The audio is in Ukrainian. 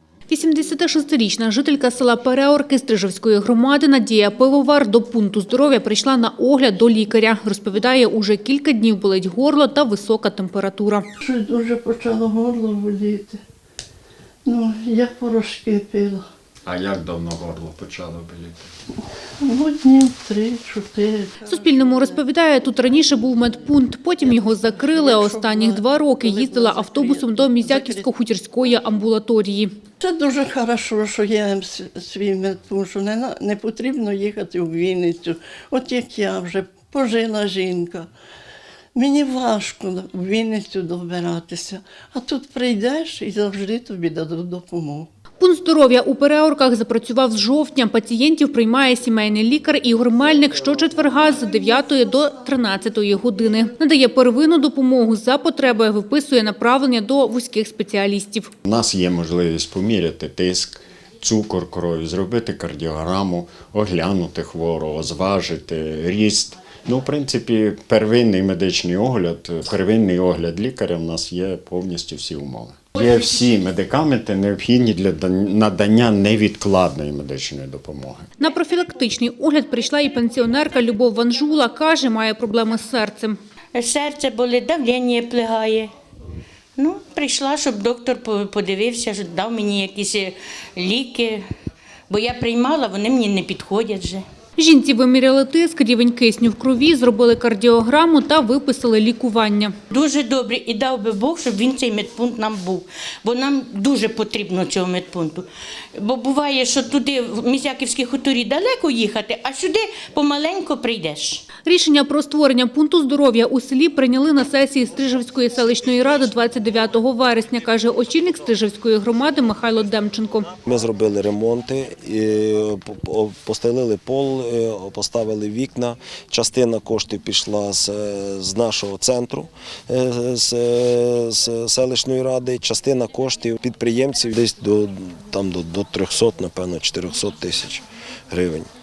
86-річна жителька села Переорки Стрижівської громади Надія Пивовар до пункту здоров'я прийшла на огляд до лікаря. Розповідає, уже кілька днів болить горло та висока температура. Щось дуже почало горло боліти. Ну, я порошки пила. А як давно горло почало боліти? Ну, днів три-чотири. Суспільному розповідає, тут раніше був медпункт, потім його закрили, а останніх два роки їздила автобусом до Мізяківсько-хутірської амбулаторії. Це дуже хорошо, що є свій медпункт, що не, не потрібно їхати в Вінницю. От як я вже пожила жінка. Мені важко в Вінницю добиратися, а тут прийдеш і завжди тобі дадуть допомогу. Пункт здоров'я у Переорках запрацював з жовтня. Пацієнтів приймає сімейний лікар Ігор Мельник щочетверга з 9 до 13 години. Надає первинну допомогу за потреби, виписує направлення до вузьких спеціалістів. У нас є можливість поміряти тиск, цукор крові, зробити кардіограму, оглянути хворого, зважити ріст. Ну, в принципі, первинний медичний огляд, первинний огляд лікаря в нас є повністю всі умови. Є всі медикаменти необхідні для надання невідкладної медичної допомоги. На профілактичний огляд прийшла і пенсіонерка Любов Ванжула. Каже, має проблеми з серцем. Серце болить, давлення плигає. Ну, прийшла, щоб доктор подивився, що дав мені якісь е, ліки, бо я приймала, вони мені не підходять вже. Жінці виміряли тиск, рівень кисню в крові, зробили кардіограму та виписали лікування. Дуже добре і дав би Бог, щоб він цей медпункт нам був. Бо нам дуже потрібно цього медпункту. Бо буває, що туди, в Мізяківській хуторі, далеко їхати, а сюди помаленько прийдеш. Рішення про створення пункту здоров'я у селі прийняли на сесії Стрижевської селищної ради 29 вересня, каже очільник Стрижевської громади Михайло Демченко. Ми зробили ремонти, постелили пол, е, поставили вікна. Частина коштів пішла з, е, нашого центру е, з, селищної ради, частина коштів підприємців десь до 300, напевно, 400 тисяч гривень.